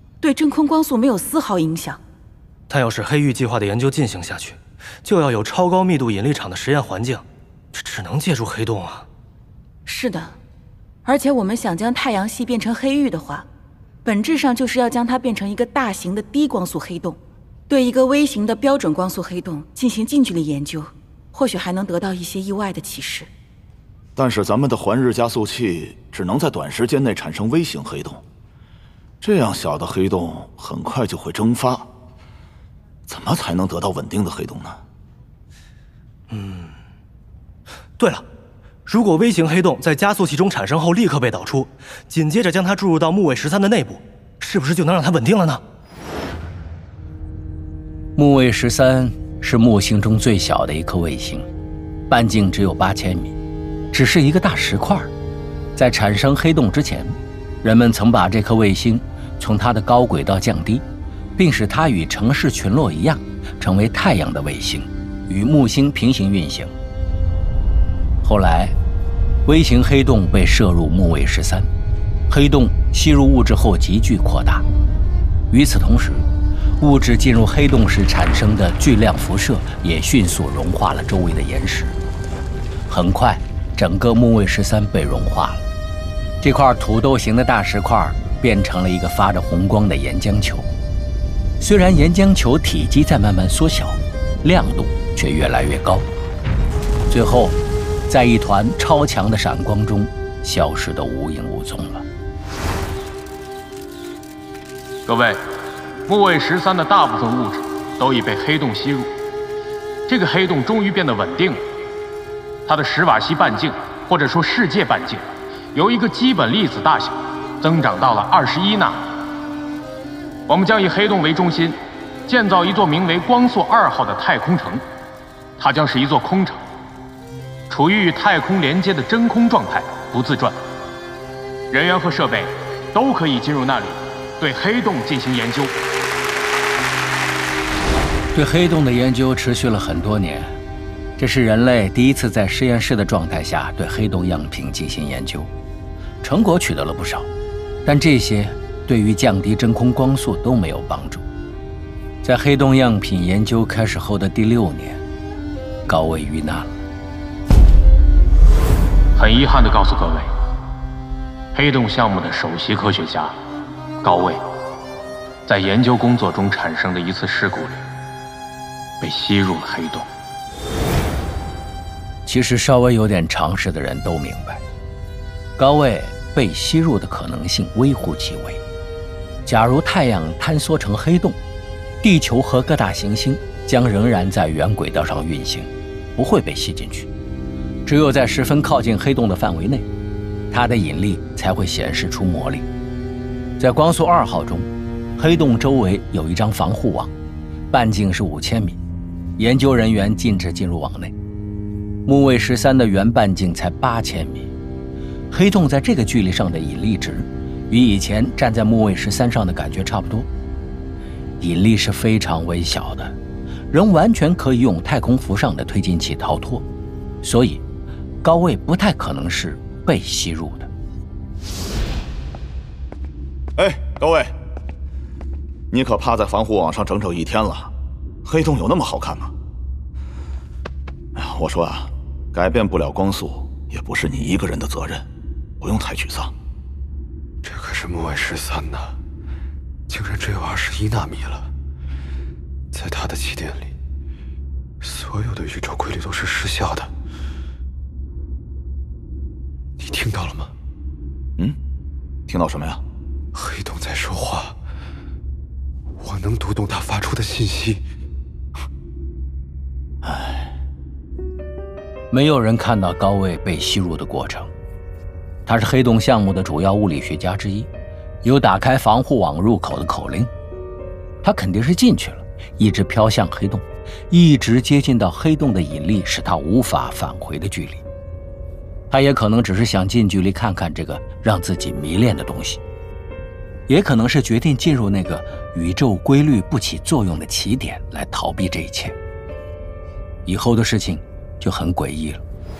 对真空光速没有丝毫影响。但要是黑域计划的研究进行下去，就要有超高密度引力场的实验环境，这只能借助黑洞啊。是的，而且我们想将太阳系变成黑域的话，本质上就是要将它变成一个大型的低光速黑洞。对一个微型的标准光速黑洞进行近距离研究，或许还能得到一些意外的启示。但是咱们的环日加速器只能在短时间内产生微型黑洞，这样小的黑洞很快就会蒸发。怎么才能得到稳定的黑洞呢？嗯，对了，如果微型黑洞在加速器中产生后立刻被导出，紧接着将它注入到木卫十三的内部，是不是就能让它稳定了呢？木卫十三是木星中最小的一颗卫星，半径只有八千米，只是一个大石块。在产生黑洞之前，人们曾把这颗卫星从它的高轨道降低，并使它与城市群落一样，成为太阳的卫星，与木星平行运行。后来，微型黑洞被射入木卫十三，黑洞吸入物质后急剧扩大。与此同时，物质进入黑洞时产生的巨量辐射也迅速融化了周围的岩石。很快，整个木卫十三被融化了，这块土豆形的大石块变成了一个发着红光的岩浆球。虽然岩浆球体积在慢慢缩小，亮度却越来越高，最后，在一团超强的闪光中消失得无影无踪了。各位。木卫十三的大部分物质都已被黑洞吸入，这个黑洞终于变得稳定了。它的史瓦西半径，或者说世界半径，由一个基本粒子大小增长到了二十一纳米。我们将以黑洞为中心，建造一座名为“光速二号”的太空城，它将是一座空城，处于与太空连接的真空状态，不自转。人员和设备都可以进入那里，对黑洞进行研究。对黑洞的研究持续了很多年，这是人类第一次在实验室的状态下对黑洞样品进行研究，成果取得了不少，但这些对于降低真空光速都没有帮助。在黑洞样品研究开始后的第六年，高位遇难了。很遗憾地告诉各位，黑洞项目的首席科学家高位，在研究工作中产生的一次事故里。被吸入了黑洞。其实稍微有点常识的人都明白，高位被吸入的可能性微乎其微。假如太阳坍缩成黑洞，地球和各大行星将仍然在原轨道上运行，不会被吸进去。只有在十分靠近黑洞的范围内，它的引力才会显示出魔力。在光速二号中，黑洞周围有一张防护网，半径是五千米。研究人员禁止进入网内。木卫十三的原半径才八千米，黑洞在这个距离上的引力值，与以前站在木卫十三上的感觉差不多。引力是非常微小的，人完全可以用太空服上的推进器逃脱，所以高位不太可能是被吸入的。哎，高位，你可趴在防护网上整整一天了。黑洞有那么好看吗？哎呀，我说啊，改变不了光速，也不是你一个人的责任，不用太沮丧。这可是木卫十三呢，竟然只有二十一纳米了，在它的起点里，所有的宇宙规律都是失效的。你听到了吗？嗯，听到什么呀？黑洞在说话，我能读懂它发出的信息。没有人看到高位被吸入的过程。他是黑洞项目的主要物理学家之一，有打开防护网入口的口令。他肯定是进去了，一直飘向黑洞，一直接近到黑洞的引力使他无法返回的距离。他也可能只是想近距离看看这个让自己迷恋的东西，也可能是决定进入那个宇宙规律不起作用的起点来逃避这一切。以后的事情就很诡异了。